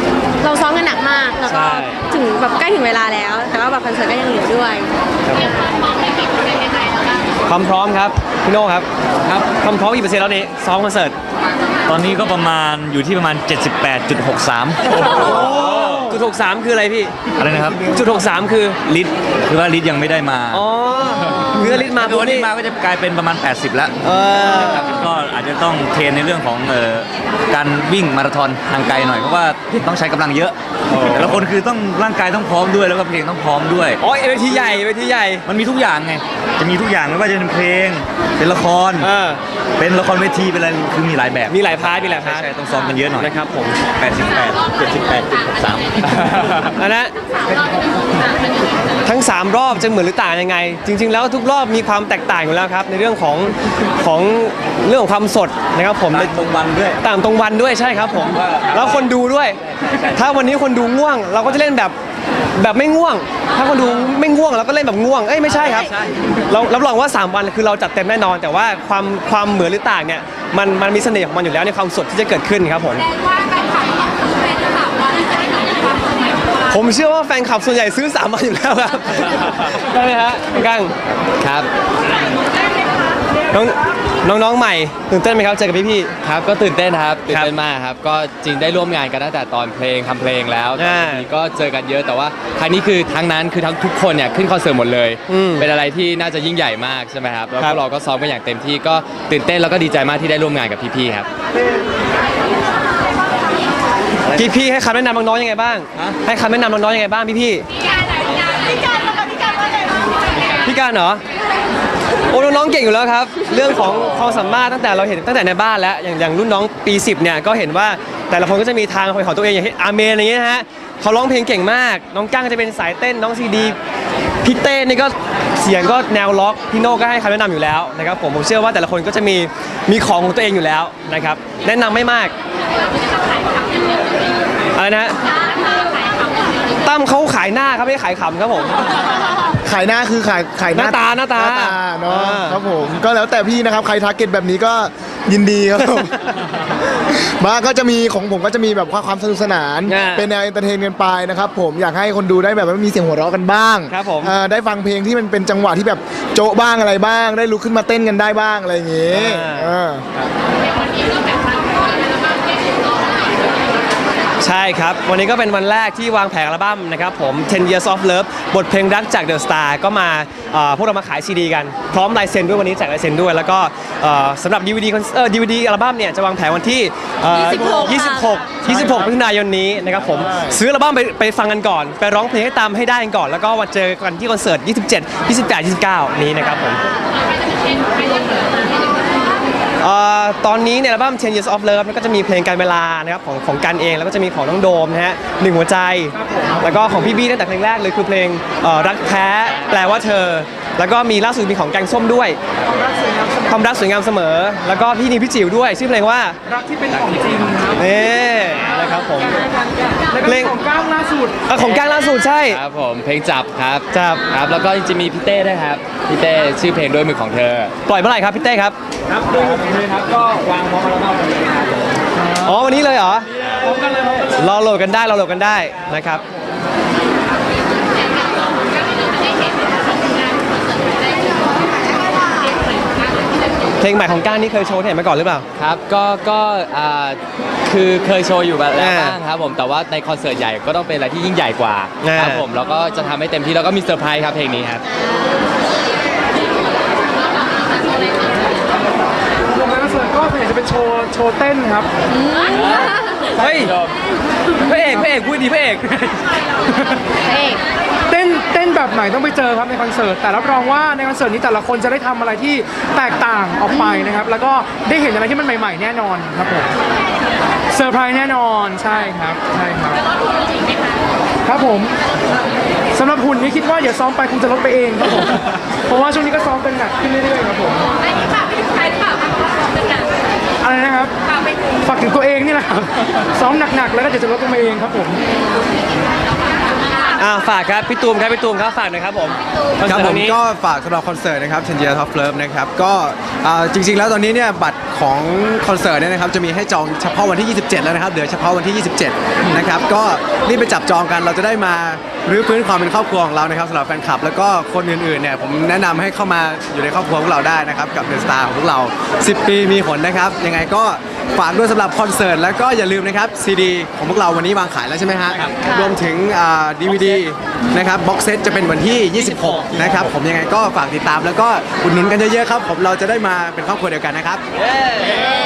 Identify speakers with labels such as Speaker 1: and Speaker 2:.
Speaker 1: เราซ้อมกันหนักมากแล้วก็ถึงแบบใกล้ถึงเวลาแล้ว แต่ว่าแบบคอนเสิร์ตก็ยังเหลือด้วย
Speaker 2: ๆครับผม ความพร้อมครับพี่โน่ครับ
Speaker 3: ครับ
Speaker 2: ความพร้อมกี่เปอร์เซ็นต์แล้วนี้ซ้อมคอนเสิร์ต
Speaker 3: ตอนนี้ก็ประมาณอยู่ที่ประมาณ 78.63
Speaker 2: จุดหกสามคืออะไรพี่
Speaker 3: อะไรนะครับ
Speaker 2: จุดหกสามคือ
Speaker 3: ลิตรคือว่าลิตรยังไม่ได้มา
Speaker 2: อ๋อ คือถ้าลิตรมา
Speaker 3: คือ
Speaker 2: ปุ๊บ
Speaker 3: วันนี้
Speaker 2: นี่
Speaker 3: มาก็จะกลายเป็นประมาณ 80 แล้ว
Speaker 2: เออ
Speaker 3: ก็อาจจะต้องเทรนในเรื่องของเอ่อการวิ่งมาราธอนทางไกลหน่อย เพราะว่าต้องใช้กำลังเยอะแต่ละคนคือต้องร่างกายต้องพร้อมด้วยแล้วก็เพลงต้องพร้อมด้วย
Speaker 2: อ๋อเวทีใหญ่เวทีใหญ่
Speaker 3: มันมีทุกอย่างไง จะมีทุกอย่างไม่ว่าจะเป็นเพลง เป็นละคร
Speaker 2: เออ
Speaker 3: เป็นละครเวทีเป็นอะไรคือมีหลายแบบ
Speaker 2: มีหลายพาร์ทมีหลายพาร์ท
Speaker 3: ใช่ต้องซ้อมกันเยอะหน่อย
Speaker 2: นะครับผม
Speaker 3: 88 78.63
Speaker 2: อันนะทั้ง 3 รอบจะเหมือนหรือต่างยังไง จริง ๆ แล้วทุกรอบมีความแตกต่างอยู่แล้วครับ ในเรื่องของของเรื่องของความสดนะครับผม
Speaker 3: ตามตรงวันด้วย
Speaker 2: ตามตรงวันด้วยใช่ครับผม แล้วคนดูด้วย ถ้าวันนี้คนดูง่วง เราก็จะเล่นแบบแบบไม่ง่วง ถ้าคนดูไม่ง่วงเราก็เล่นแบบง่วงเอ้ยไม่ใช่ครับเรารับรองว่า 3 วันคือเราจัดเต็มแน่นอน แต่ว่าความความเหมือนหรือต่างเนี่ยมันมันมีเสน่ห์ของมันอยู่แล้วในความสดที่จะเกิดขึ้นครับผม ผมเชื่อว่าแฟนคลับส่วนใหญ่ซื้อ3วันอยู่แล้วครับได้ไหมฮะพี่กั้ง
Speaker 4: ครับ
Speaker 2: น้องน้องๆใหม่ตื่นเต้นไหมครับเจอกับพี่
Speaker 4: ครับก็ตื่นเต้นครับตื่น
Speaker 2: ครับ
Speaker 4: เต้นมากครับ ก็จริงได้ร่วมงานกันตั้งแต่ตอนเพลงทำเพลงแล้วตอน
Speaker 2: อ่า
Speaker 4: นี้ก็เจอกันเยอะแต่ว่าครั้งนี้คือทั้งนั้นคือทั้งทุกคนเนี่ยขึ้นคอนเสิร์ตหมดเลย
Speaker 2: อืม
Speaker 4: เป็นอะไรที่น่าจะยิ่งใหญ่มากใช่ไหมครับแล้ว
Speaker 2: ครั
Speaker 4: พ
Speaker 2: บ
Speaker 4: วกเราก็ซ้อมกันอย่างเต็มที่ก็ตื่นเต้นแล้วก็ดีใจมากที่ได้ร่วมงานกับพี่ๆครับ
Speaker 2: ๆ พี่พี่ๆให้คำแนะนำน้องๆยังไงบ้างให้คำแนะนำน้องๆยังไงบ้างพี่พี่พี่การเหรอโอ้น้องๆเก่งอยู่แล้วครับ เรื่องของความสามารถตั้งแต่เราเห็นตั้งแต่ในบ้านแล้ว อย่างอย่างรุ่นน้องปี 10เนี่ยก็เห็นว่าแต่ละคนก็จะมีทางของตัวเองอย่างเช่นอาเมนอะไรเงี้ยนะฮะเขาร้องเพลงเก่งมาก น้องกั้งก็จะเป็นสายเต้นน้องซีดีพี่เต้นี่ก็เสียงก็แนวล็อกพี่โน่ก็ให้คำแนะนำอยู่แล้วนะครับผมผมเชื่อว่าแต่ละคนก็จะมีมีของของตัวเองอยู่แล้วนะครับแนะนำไม่มาก อะไรนะฮะตั้มเขาขายหน้าครับไม่ได้ขายขำครับผม
Speaker 5: ขายหน้าคือขายขาย
Speaker 2: หน้าตาหน้าตา
Speaker 5: หน้าตาเนาะ
Speaker 2: อ่า
Speaker 5: ครับผมก็แล้วแต่พี่นะครับใครทาร์เก็ตแบบนี้ก็ยินดีครับผมมาก็จะมีของผมก็จะมีแบบความสนุกสนาน
Speaker 2: อ่า
Speaker 5: เป็นแนวเอนเตอร์เทนกันไปนะครับผมอยากให้คนดูได้แบบว่ามีเสียงหัวเราะกันบ้าง
Speaker 2: ครับผม
Speaker 5: อ่าได้ฟังเพลงที่มันเป็นจังหวะที่แบบโจ๊ะบ้างอะไรบ้าง ได้ลุกขึ้นมาเต้นกันได้บ้างอะไรอย่างงี้เออ
Speaker 2: ใช่ครับ วันนี้ก็เป็นวันแรกที่วางแผงอัลบั้มนะครับผม 10 Years of Love บทเพลงรักจาก The Star ก็มาเอ่อพวกเรามาขายซีดีกัน พร้อมลายเซ็นด้วยวันนี้แจกลายเซ็นด้วย แล้วก็เอ่อสำหรับ DVD คอนเอ่อ DVD อัลบั้มเนี่ยจะวางแผงวันที่เอ่อ
Speaker 1: 26
Speaker 2: 26 26มิถุนายนนี้นะครับผม ซื้ออัลบั้มไปไปฟังกันก่อน ไปร้องเพลงให้ตามให้ได้กันก่อน แล้วก็มาเจอกันที่คอนเสิร์ต 27 28 29 นี้นะครับผมเอ่ อตอนนี้ในอัลบั้ม10 Years of Love ก็จะมีเพลงการเวลานะครับของของกันเองแล้วก็จะมีของน้องโดมนะฮะหนึ่งหัวใจ แล้วก็ของพี่บี้ตั้งแต่เพลงแรกเลยคือเพลงเอ่อรักแท้แปลว่าเธอ แล้วก็มีล่าสุดมีของแกงส้มด้วย ความรักสวยงามเสมอแล้วก็พี่นิวพี่จิ๋วด้วย ชื่อเพลงว่า
Speaker 6: รักที่เป็นของจริงครับ
Speaker 2: นี่นะครับผม
Speaker 6: แล้วก็
Speaker 2: เพลง
Speaker 6: ของก้าวล่าสุด
Speaker 2: เอ่อของกลางล่าสุดใช่
Speaker 4: ครับผมเพลงจับครับ
Speaker 2: จับ
Speaker 4: ครับแล้วก็จริงๆมีพี่เต้ด้วยครับพี่เต้ชื่อเพลงด้วยมือของเธอ
Speaker 2: ปล่อยเมื่อไหร่ครับพี่เต้ครับ
Speaker 6: ครับโดยผมเลยครับก็วางพร้อมแล้วก็วันนี้ครับ
Speaker 2: อ๋อวันนี้เลยเหรอ
Speaker 6: พร้อมกันเลยครับ
Speaker 2: รอโหลดกันได้รอโหลดกันได้นะครับ เพลงใหม่ของก้านนี่เคยโชว์ที่ไหนมาก่อนหรือเปล่า
Speaker 4: ครับ ก็ ก็อ่าคือเคยโชว์อยู่แบบแล้ว
Speaker 2: อ่า
Speaker 4: บ้างครับผม แต่ว่าในคอนเสิร์ตใหญ่ก็ต้องเป็นอะไรที่ยิ่งใหญ่กว่า
Speaker 2: อ่า
Speaker 4: ครับผม แล้วก็จะทำให้เต็มที่ แล้วก็มีเซอร์ไพรส์ครับเพลงนี้ครับ
Speaker 6: วงการคอนเสิร์ตก็ส่วนใหญ่จะเป็นโชว์โชว์เต้นครับ
Speaker 2: เฮ้ยพระเอกพระเอกพูดดีพระเอก
Speaker 1: เอก
Speaker 6: เต้นเต้นแบบไหนต้องไปเจอครับในคอนเสิร์ตแต่รับรองว่าในคอนเสิร์ตนี้แต่ละคนจะได้ทำอะไรที่แตกต่างออกไปนะครับ แล้วก็ได้เห็นอะไรที่มันใหม่ ๆ แน่นอนครับผมเซอร์ไพรส์แน่นอนใช่ครับใช่ครับครับผมสำหรับหุ่นนี้คิดว่าเดี๋ยวซ้อมไปคงจะลดไปเองครับผมเพราะว่าช่วงนี้ก็ซ้อมเป็นหนักขึ้นเรื่อยๆครับผม
Speaker 7: อันนี้ฝากพี่
Speaker 6: อะไรนะครับฝากถึงตัวเองนี่แหละครับซ้อมหนักๆ แล้วก็เดี๋ยวจะลดลงมาเองครับผม
Speaker 2: อ่าฝากครับพี่ตูมครับพี่ตูมครับฝากหน่อยครับผมคอน
Speaker 7: ครับ
Speaker 2: เสิร์ต
Speaker 7: ผม
Speaker 2: วันนี้
Speaker 7: ก็ฝากสำหรับคอนเสิร์ตนะครับ10 Years of Love นะครับก็อ่าจริงๆ แล้วตอนนี้เนี่ยบัตรของคอนเสิร์ตเนี่ยนะครับจะมีให้จองเฉพาะวันที่ 27 แล้วนะครับเหลือเฉพาะวันที่ 27 นะครับก็รีบไปจับจองกันเราจะได้มา รื้อฟื้นความเป็นครอบครัวของเรานะครับสำหรับแฟนคลับ แล้วก็คนอื่นๆเนี่ยผมแนะนำให้เข้ามาอยู่ในครอบครัวของเราได้นะครับกับเดอะสตาร์ของพวกเรา 10 ปีมีผลนะครับ ยังไงก็ฝากด้วยสำหรับคอนเสิร์ต แล้วก็อย่าลืมนะครับซีดีของพวกเราวันนี้วางขายแล้วใช่ไหมฮะรวมถึงดีวีดีนะครับบ็อกเซตจะเป็นวันที่ 26 นะครับผมยังไงก็ฝากติดตาม แล้วก็อุดหนุนกันเยอะๆครับผมเราจะได้มาเป็นครอบครัวเดียวกันนะครับ